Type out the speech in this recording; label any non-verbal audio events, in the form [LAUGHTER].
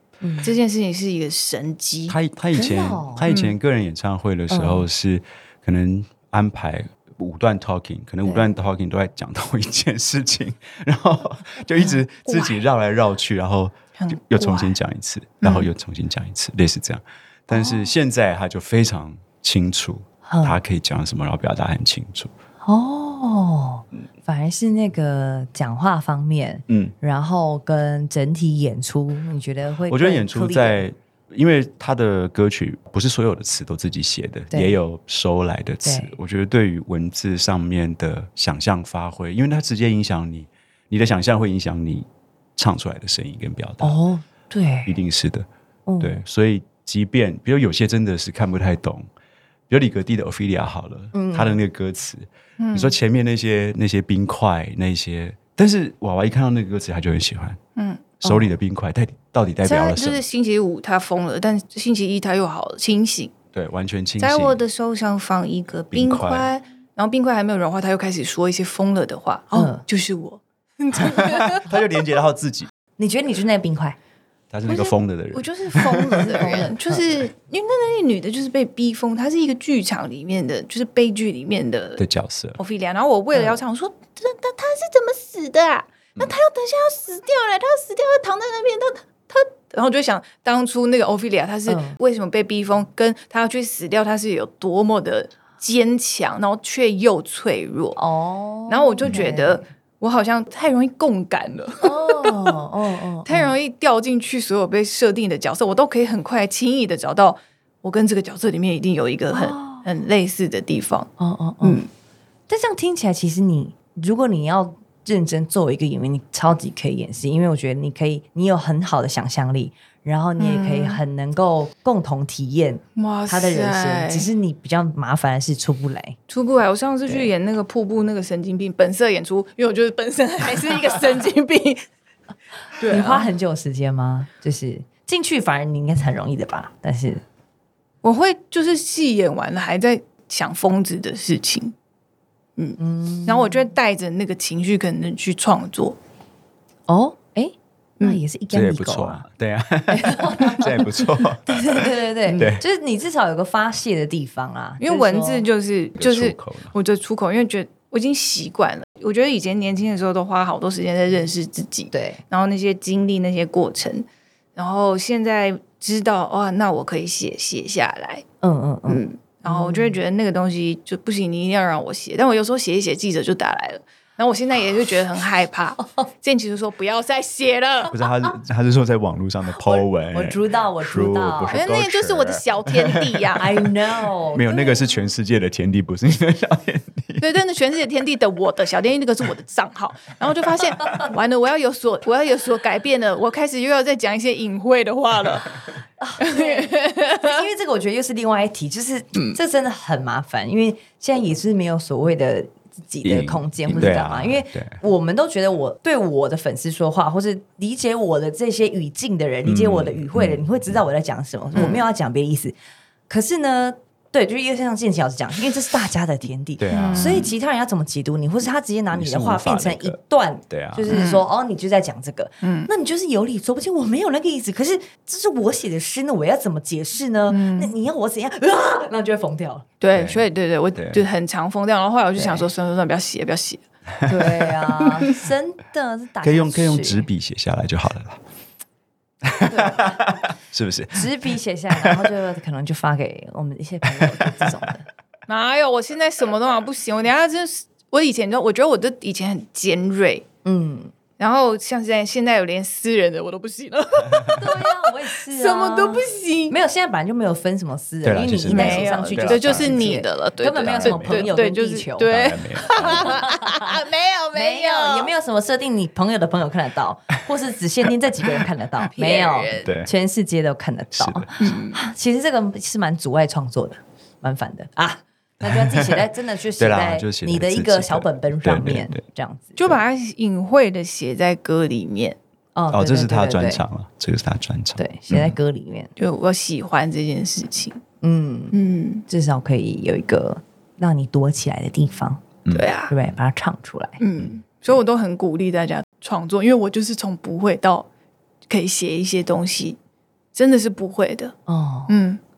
嗯这件事情是一个神机，他他以真前、的哦他以前个人演唱会的时候是可能安排五段 talking，可能五段 talking 都在讲同一件事情， [LAUGHS] 然后就一直自己绕来绕去，然后很就又重新讲一次，然后又重新讲一嗯次，类似这样。但是现在他就非常清楚，哦嗯他可以讲什么，然后表达很清楚。哦，反而是那个讲话方面，嗯，然后跟整体演出，你觉得会更 clear？我觉得演出在，因为他的歌曲不是所有的词都自己写的，对也有收来的词对。我觉得对于文字上面的想象发挥，因为它直接影响你，你的想象会影响你唱出来的声音跟表达，哦，对一，定是的。嗯对，所以即便比如有些真的是看不太懂，比如李格弟的《Ophelia》好了，嗯他的那个歌词，你说前面那些那些冰块那些，但是娃娃一看到那个歌词，他就很喜欢。嗯，手哦里的冰块代到底代现表在了什就么是？星期五他疯了，但星期一他又好了，清醒。对，完全清醒。在我的手上放一个冰冰块块，然后冰块还没有融化，他又开始说一些疯了的话。哦嗯，就是我， [LAUGHS] 他就连接到自己，你觉得你就是那个冰块？他是那个疯了的我人。就是疯了的人， [LAUGHS] 就是因为那那女的就是被逼疯，她是一个剧场里面的，就是悲剧里面的的角色，欧菲利亚。然后我为了要唱，我说这他他是怎么死的啊？嗯那他要等一下要死掉了，他要死掉，他躺在那边，他他。然后我就想，当初那个欧菲利亚，她是嗯为什么被逼疯，跟她要去死掉，她是有多么的坚强，然后却又脆弱。哦然后我就觉得我好像太容易共感了，哦哦 [LAUGHS] 哦，太容易掉进去所有被设定的角色，我都可以很快轻易的找到我跟这个角色里面一定有一个很、哦很类似的地方。哦哦哦。嗯但这样听起来，其实你如果你要认真作为一个演员，你超级可以演戏，因为我觉得你可以，你有很好的想象力，然后你也可以很能够共同体验哇他的人生。只是你比较麻烦的是出不来。出不来。我上次去对演那个瀑布那个神经病本色演出，因为我觉得本身还是一个神经病。 [LAUGHS] 对、你花啊，很久时间吗？就是进去，反而你应该是很容易的吧？但是我会就是戏演完了还在想疯子的事情，嗯，然后我就会带着那个情绪可能去创作。哦，哎，那也是一这根也一不狗错啊。啊，对啊，这也不错。 [LAUGHS] 对对对嗯对，对就是你至少有个发泄的地方啊，因为文字就就是一个就是出口嘛我的出口，因为觉得我已经习惯了。我觉得以前年轻的时候都花好多时间在认识自己，对然后那些经历那些过程，然后现在知道哇，那我可以写写下来，嗯嗯嗯，嗯，然后我就会觉得那个东西就不行，你一定要让我写。但我有时候写一写，记者就打来了。然后我现在也是觉得很害怕，建奇就说不要再写 [LAUGHS] 了不，是，他是他是说在网络上的 po 文，欸我知道，我知道不，是因为那个就是我的小天地 [LAUGHS] 呀、 I know， [LAUGHS] 没有那个是全世界的天地，不是你的小天 [LAUGHS] 地。对，但是全世界天地的我的小天地那个是我的账号，然后就发现完了，我要有所我要有所改变了，我开始又要再讲一些隐晦的话了。因为这个我觉得又是另外一题，就是、嗯这真的很麻烦，因为现在也是没有所谓的自己的空间嗯或者干嘛，对啊因为对我们都觉得我对我的粉丝说话，或是理解我的这些语境的人，嗯理解我的语汇的，你会知道我在讲什么，我没有要讲别的意思。可是呢，对，就是又像建奇老师讲，因为这是大家的天地，对啊，所以其他人要怎么解读你，或是他直接拿你的话你是无法那变个成一段，对啊就是说、哦，你就在讲这个，嗯那你就是有理说不清，我没有那个意思，可是这是我写的诗呢，我要怎么解释呢？那你要我怎样啊？那就会疯掉了。对，对所以对对，我对就很常疯掉。然后后来我就想说，算了算了，不要写，不要写。对啊， [LAUGHS] 真哎的是打可以用下去可以用纸笔写下来就好了啦， [LAUGHS] 是不是？纸笔写下来，然后就可能就发给我们一些朋友就这种的。哪有？我现在什么都好不行，我等一下就是我以前就我觉得我的以前很尖锐，嗯，然后像现在现在有连私人的我都不行了，对啊，我也是、啊，什么都不。行。没有，现在本来就没有分什么私对人，啦因为你其一实旦没写有啊上去对就这是就就是是你你的的了，根本没有什么朋友对跟对地球，对当然没有 [LAUGHS] 啊，没有没有，也没有什么设定，你朋友的朋友看得 [LAUGHS] 到，或是只限定这几个人看得到，没有，对全世界都看得是到的。，啊 [LAUGHS] 其实这个是蛮阻碍创作的，蛮烦的 [LAUGHS] 啊。那就要自己写在，真的就写对啦在就写在你的一自己个的小本本上对对面对，这样子。就把它隐晦的写在歌里面。哦哦，对这对是对他对专嗯对场了，这个是他专场。对，写在歌里面，就我喜欢这件事情，嗯，嗯，至少可以有一个让你躲起来的地方，对对啊不，对？把它唱出来。嗯，所以我都很鼓励大家创作，因为我就是从不会到可以写一些东西，真的是不会的，哦，嗯，